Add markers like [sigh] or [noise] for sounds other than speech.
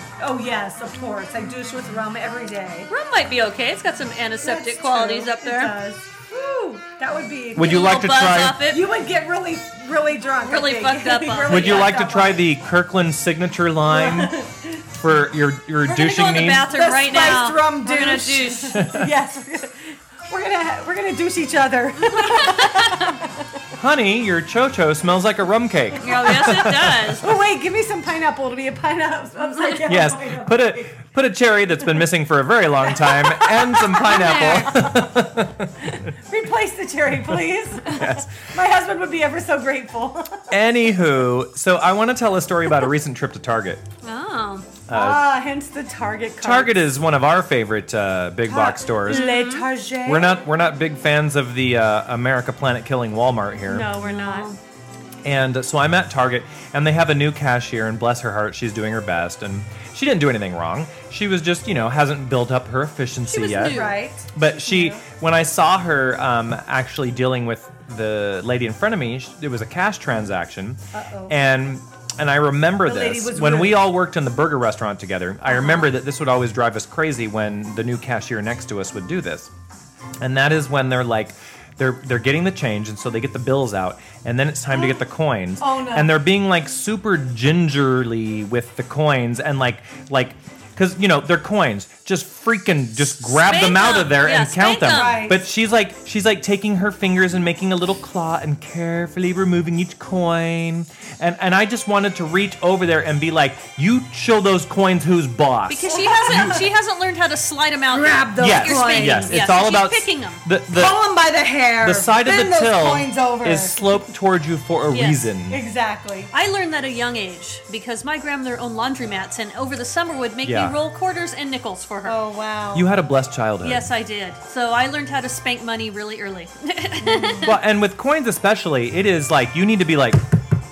Oh yes, of course. I douche with rum every day. Rum might be okay. It's got some antiseptic That's qualities true. up there. It does. Whew, that would be. Would Get you a like to little buzz try? Off it. you would get really, really drunk. I Really think. [laughs] fucked up on it. Really Would you fucked like to up try on it. the Kirkland signature line [laughs] for your your We're gonna douching go in the needs? bathroom The right spiced now. rum We're gonna douche. douche. yes. [laughs] We're gonna we're gonna douche each other. [laughs] Honey, your chocho smells like a rum cake. Oh, yes, it does. oh wait, give me some pineapple. It'll be a pineapple. I'm like, yeah, Yes, pineapple. put a put a cherry that's been missing for a very long time and some pineapple. Replace the cherry, please. [laughs] My husband would be ever so grateful. Anywho, so I want to tell a story about a recent trip to Target. Oh, ah, hence the Target card. Uh, Target is one of our favorite uh, big box stores. Le Target. We're not we're not big fans of the uh, America Planet killing Walmart here. No, we're not. And so I'm at Target, and they have a new cashier, and bless her heart, she's doing her best, and she didn't do anything wrong. She was just, you know, hasn't built up her efficiency was yet. new. Right. But she, when I saw her um, actually dealing with the lady in front of me, sh- it was a cash transaction, Uh-oh. and and I remember The lady this was Uh-huh. when we rude. all worked in the burger restaurant together. I remember that this would always drive us crazy when the new cashier next to us would do this, and that is when they're like. They're, they're getting the change and so they get the bills out and then it's time to [gasps] get the coins Oh, no. and they're being like super gingerly with the coins and like like because you know they're coins just freaking just grab Spank them out them. of there Yeah, and count spank them. them. Right. But she's like she's like taking her fingers and making a little claw and carefully removing each coin. And and I just wanted to reach over there and be like, "You show those coins who's boss." because she hasn't she hasn't learned how to slide them out. Grab yet. those yes, You're coins. spanking. yes, it's Yes, all she's about picking 'em. The Pull the, them by the hair. the side of Bend the those coins over. till is sloped towards you for a Yes. reason. exactly. I learned that at a young age because my grandmother owned laundromats and over the summer would make Yeah. me roll quarters and nickels for her. Oh wow. You had a blessed childhood. Yes, I did. So I learned how to spank money really early. [laughs] well, and with coins especially, it is like you need to be like,